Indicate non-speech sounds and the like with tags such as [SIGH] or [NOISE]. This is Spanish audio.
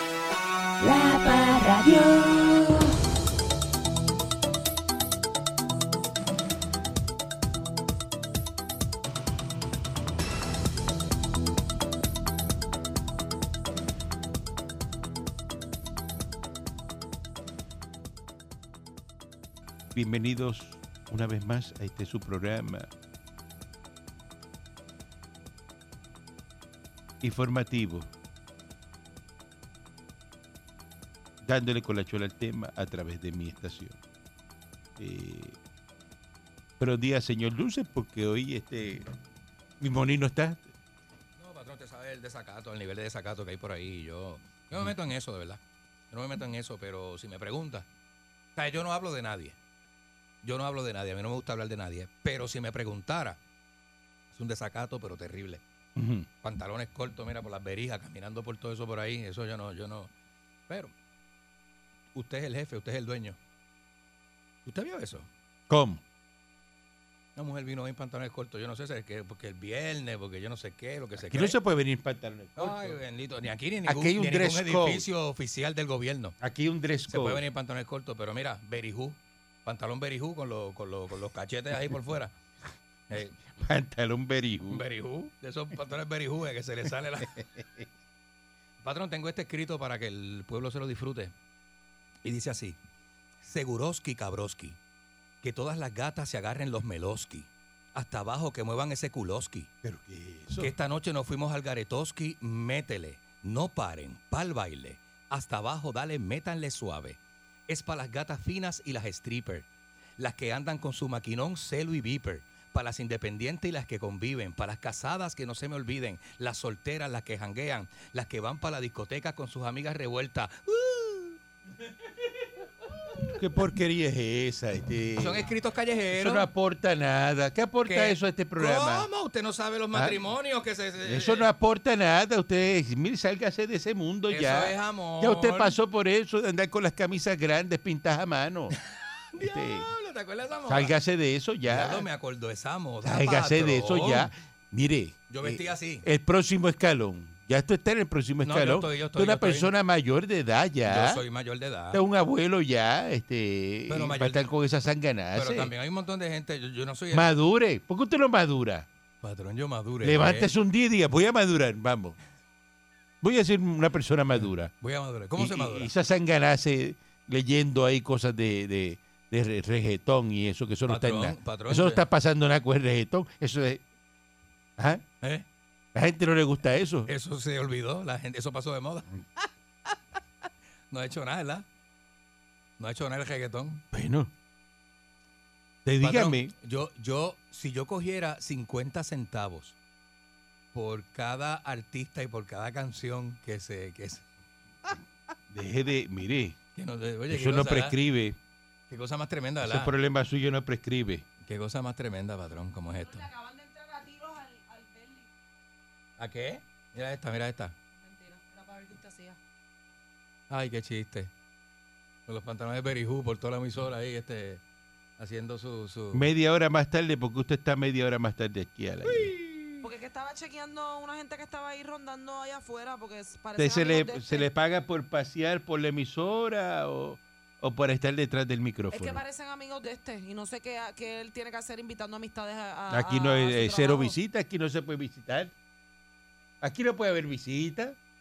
La Parradio. Bienvenidos una vez más a este su programa informativo, dándole colachola al tema a través de mi estación. Eh, pero día, señor Dulce, porque hoy este mi monino está. No, patrón, te sabe el desacato, el nivel de desacato que hay por ahí. Yo, yo no me meto en eso, de verdad. Yo no me meto en eso, pero si me preguntas, o sea, yo no hablo de nadie. Yo no hablo de nadie, a mí no me gusta hablar de nadie. Pero si me preguntara, es un desacato, pero terrible. Ujú. Pantalones cortos, mira, por las berijas, caminando por todo eso por ahí, eso yo no, yo no. Pero, usted es el jefe, usted es el dueño. ¿Usted vio eso? ¿Cómo? Una mujer vino hoy en pantalones cortos, yo no sé si es que, porque el viernes, porque yo no sé qué, lo que se Aquí cree. no se puede venir pantalones Ay, cortos. bendito, ni aquí ni en Aquí ningún, hay un ni en ningún dress code. edificio oficial del gobierno. Aquí un dress Se puede code. venir pantalones cortos, pero mira, berijú, pantalón berijú con, lo- con, lo- con los cachetes ahí [LAUGHS] por fuera. Eh, Pantalón un berijú. berijú, de esos pantalones berijú eh, que se le [LAUGHS] sale la... Patrón, tengo este escrito para que el pueblo se lo disfrute. Y dice así, Seguroski Cabroski, que todas las gatas se agarren los meloski, hasta abajo que muevan ese culoski. ¿Pero qué es eso? Que esta noche nos fuimos al Garetoski, métele, no paren, pa'l baile. Hasta abajo, dale, métanle suave. Es para las gatas finas y las stripper. Las que andan con su maquinón, celo y viper. Para las independientes y las que conviven. Para las casadas que no se me olviden. Las solteras, las que janguean. Las que van para la discoteca con sus amigas revueltas. Uh, ¿Qué porquería es esa? Este? Son escritos Eso callejeros. no aporta nada. ¿Qué aporta ¿Qué? eso a este programa? ¿Cómo? Usted no sabe los matrimonios que se... se- Ah. Eso no aporta nada. Usted, mire, sálgase de ese mundo Eso ya. es amor. Ya usted pasó por eso de andar con las camisas grandes pintadas a [LAUGHS] mano. Este, Diablo, ¿te acuerdas de esa moda? sálgase de eso Ya ya. me acordó esa moda. Sálgase de eso patrón. ya. Mire. Yo eh, vestía así. El próximo escalón. Ya esto está en el próximo No, yo escalón. estoy, yo Usted estoy, es una yo estoy. persona mayor de edad ya. Yo soy mayor de edad. Usted es un abuelo ya. Este, Pero y mayor para estar de- con esas sanganadas. Pero también hay un montón de gente. Yo, yo no soy el Madure. ¿Por qué usted no madura? patrón, yo ¿eh? madure. Levántese un día y diga, voy a madurar, vamos. Voy a ser una persona madura. Voy a madurar. ¿Cómo Y- se y- madura? Y esa sanganase leyendo ahí cosas de, de, de re- reggaetón y eso, que eso no Patrón, está en nada. patrón, eso no yo- está pasando nada con el reggaetón. Eso es... Ajá, ¿Eh? La gente no le gusta eso. Eso se olvidó. La gente, eso pasó de moda. [LAUGHS] no ha hecho nada, ¿verdad? No ha hecho nada el reggaetón. Bueno. Te Patrón, dígame, Yo, yo, si yo cogiera 50 centavos por cada artista y por cada canción que se. Que, se- deje de... Mire, que no- oye, qué eso no cosa, ah? ¿verdad? prescribe. Qué cosa más tremenda, Ese ¿verdad? problema suyo no prescribe. Qué cosa más tremenda, patrón, como es esto. acaban de entrar a tiros al, al Berli. ¿A qué? Mira esta, mira esta. Mentira, era para ver qué usted hacía. Ay, qué chiste. Con los pantalones de Berijú por toda la emisora ahí, este, haciendo su... su- Media hora más tarde, porque usted está media hora más tarde aquí al aire. Porque es que estaba chequeando una gente que estaba ahí rondando allá afuera porque es- Usted parecían se amigos le, se de este. le paga por pasear por la emisora o, o por estar detrás del Es que micrófono. parecen amigos de este y no sé qué, qué él tiene que hacer invitando amistades a, a- aquí a- no a hay su eh, cero Ah, trabajo. visitas, aquí no se puede visitar. Aquí no puede haber visita.